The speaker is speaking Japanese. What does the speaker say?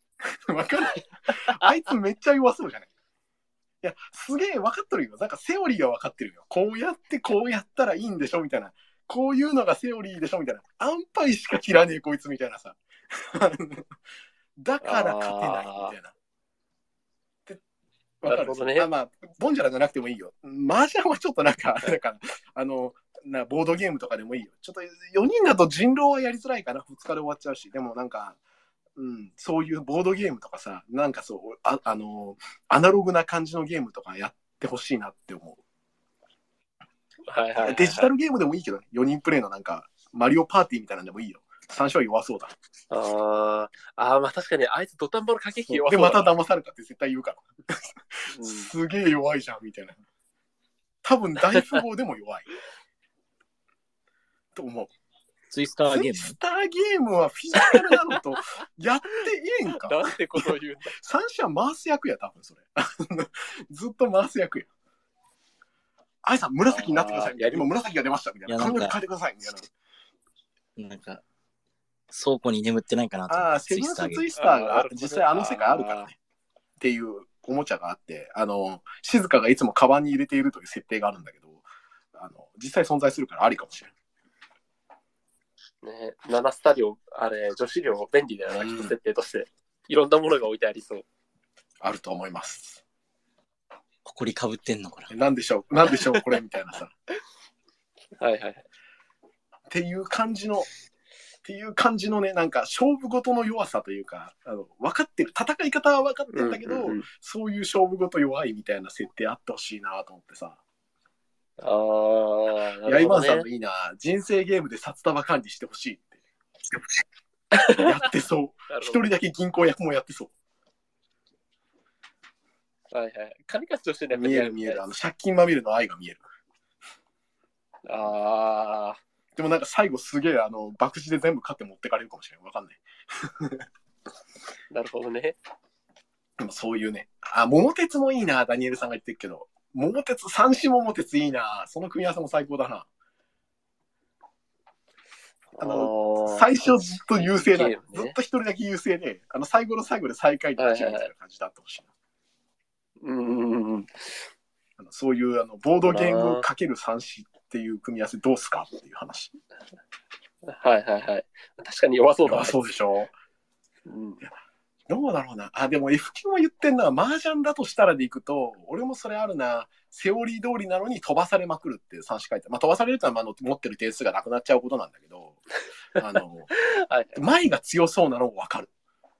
わかるあいつめっちゃ弱そうじゃないいや、すげえ分かってるよ。なんかセオリーは分かってるよ。こうやってこうやったらいいんでしょみたいな。こういうのがセオリーでしょみたいな。安牌しか切らねえこいつみたいなさ。 だから勝てないみたいな。でわかなるほどねあまあ、ドンジャラじゃなくてもいいよ。麻雀はちょっとなんか、なんか、あの、なボードゲームとかでもいいよ。ちょっと4人だと人狼はやりづらいかな。2日で終わっちゃうし。でもなんか、うん、そういうボードゲームとかさ、なんかそう、ああの、アナログな感じのゲームとかやってほしいなって思う。はいはいはいはい。デジタルゲームでもいいけどね。4人プレイのなんか、マリオパーティーみたいなんでもいいよ。三勝弱そうだ。あーあー、まあ確かに、あいつ土壇場の駆け引き弱で、そうまだたな騙されたって絶対言うから。うんすげえ弱いじゃん、みたいな。多分、大富豪でも弱い。 と思う。ツイスターツゲイースターゲームはフィジカルなのと、 やってええんか。なんてことを言うんだ。三者回す役や、多分それ。 ずっと回す役や。あいさん、紫になってくださいあーや。り今、紫が出ました、みたいいな。やなん髪かの毛変えてください、みたいな。ム。なんか、倉庫に眠ってないかなと思ああ、って。セツイブンスタースゲツーイスターあーながるほど実際あの世界あるからね。っていうおもちゃがあって、あの、静香がいつもカバンに入れているという設定があるんだけど、あの、実際存在するからありかもしれない。ね、7スタ量、あれ、女子量、便利だよな、うんきっと設定として。いろんなものが置いてありそう。あると思います。ほこりかぶってんのかな。なんでしょう、なんでしょう、これみたいなさ。 はいはいはい。っていう感じの、っていう感じのね、なんか勝負事の弱さというか、あの分かってる、戦い方は分かってるんだけど、うんうんうんそういう勝負事弱いみたいな設定あってほしいなと思ってさ。ああ、ヤなイるマほンさんのどね。いいな、人生ゲームで札束管理してほしいって。やってそう。 なる一ほど人だけ銀行役もやってそう。はいはい。金貸しとしてね、見える見える。あの、借金まみれの愛が見える。ああでもなんか最後すげえ、あの、博打で全部勝って持ってかれるかもしれない。わかんない。ー、なるほどね。でもそういうね。あ、桃鉄もいいな、ダニエルさんが言ってるけど。桃鉄、三種桃鉄いいな。その組み合わせも最高だな。あのあー最初ずっと優勢だ、ゲームねずっと一人だけ優勢で、あの、最後の最後で最下位に落ちるみたいな感じだってほしいな。うんうんうん。あのそういう、あの、ボードゲームをかける三種っていう組み合わせどうすかっていう話。はいはいはい。確かに弱そうだあそうでしょうんどうだろうな。あ、でも F 君は言ってんのは、麻雀だとしたらでいくと、俺もそれあるな。セオリー通りなのに飛ばされまくるって算子書いてあるまあ飛ばされるとは、まあ、あの持ってる点数がなくなっちゃうことなんだけ ど、あの、はい。前が強そうなのもわかる。